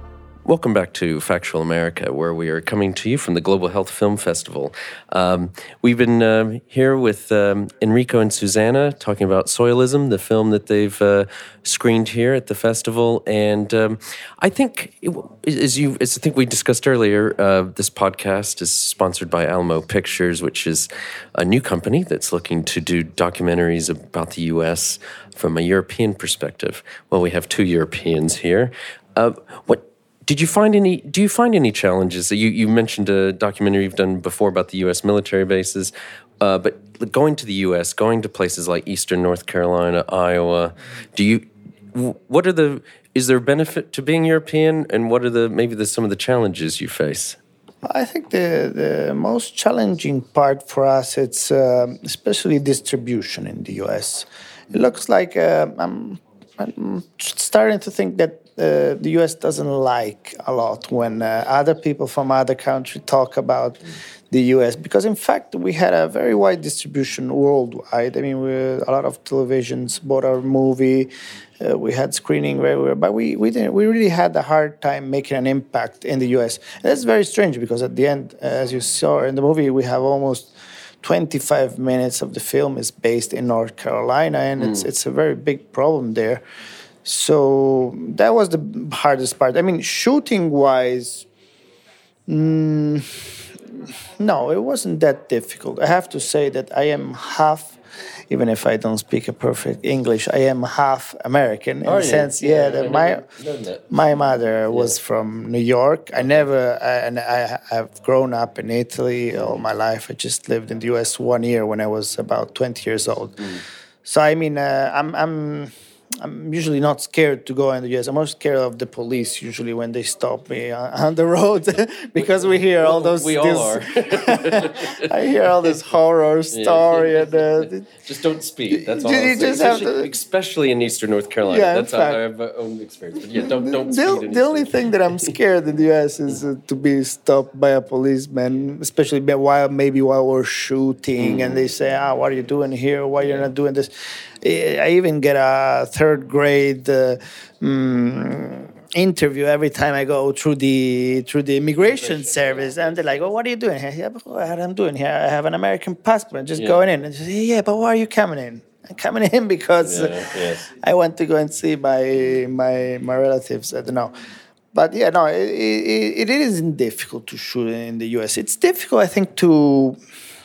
Welcome back to Factual America, where we are coming to you from the Global Health Film Festival. Um, we've been uh, here with um, Enrico and Susanna talking about Soyalism, the film that they've uh, screened here at the festival. And um, I think, it, as you, as I think we discussed earlier, uh, this podcast is sponsored by Alamo Pictures, which is a new company that's looking to do documentaries about the U.S. from a European perspective. Well, we have two Europeans here. Uh, what did you find any? Do you find any challenges? You you mentioned a documentary you've done before about the U.S. military bases, uh, but going to the U.S., going to places like Eastern North Carolina, Iowa, do you? What are the? Is there benefit to being European, and what are the maybe the some of the challenges you face? I think the, the most challenging part for us it's uh, especially distribution in the U.S. It looks like uh, I'm, I'm starting to think that uh, the US doesn't like a lot when uh, other people from other countries talk about the US because in fact we had a very wide distribution worldwide. I mean, we, a lot of televisions bought our movie. Uh, we had screening everywhere, but we we didn't. We really had a hard time making an impact in the U.S. And that's very strange because at the end, as you saw in the movie, we have almost 25 minutes of the film is based in North Carolina, and mm. it's it's a very big problem there. So that was the hardest part. I mean, shooting wise, mm, no, it wasn't that difficult. I have to say that I am half, even if I don't speak a perfect English, I am half American in oh, the sense, yeah, yeah that my my mother was yeah. from New York. I never, I, and I have grown up in Italy all my life. I just lived in the U.S. one year when I was about twenty years old. Mm. So I mean, uh, I'm I'm I'm usually not scared to go in the US. I'm more scared of the police usually when they stop me on, the road because we hear all those. We all this, are. I hear all this horror story yeah. and uh, just don't speed. That's all. You just especially, to, especially, in Eastern North Carolina. Yeah, that's fact, how I have my own experience. But yeah, don't don't. The, the only thing that I'm scared in the US is uh, to be stopped by a policeman, especially while maybe while we're shooting, mm. and they say, "Ah, what are you doing here? Why you're not doing this?" I even get a third grade uh, mm, interview every time I go through the through the immigration service, and they're like, "Oh, what are you doing here?" Yeah, but what I'm doing here, I have an American passport. Just yeah. going in, and just "Yeah, but why are you coming in?" I'm coming in because yeah, yes. I want to go and see my my my relatives. I don't know. But yeah, no, it, it, it isn't difficult to shoot in the U.S. It's difficult, I think, to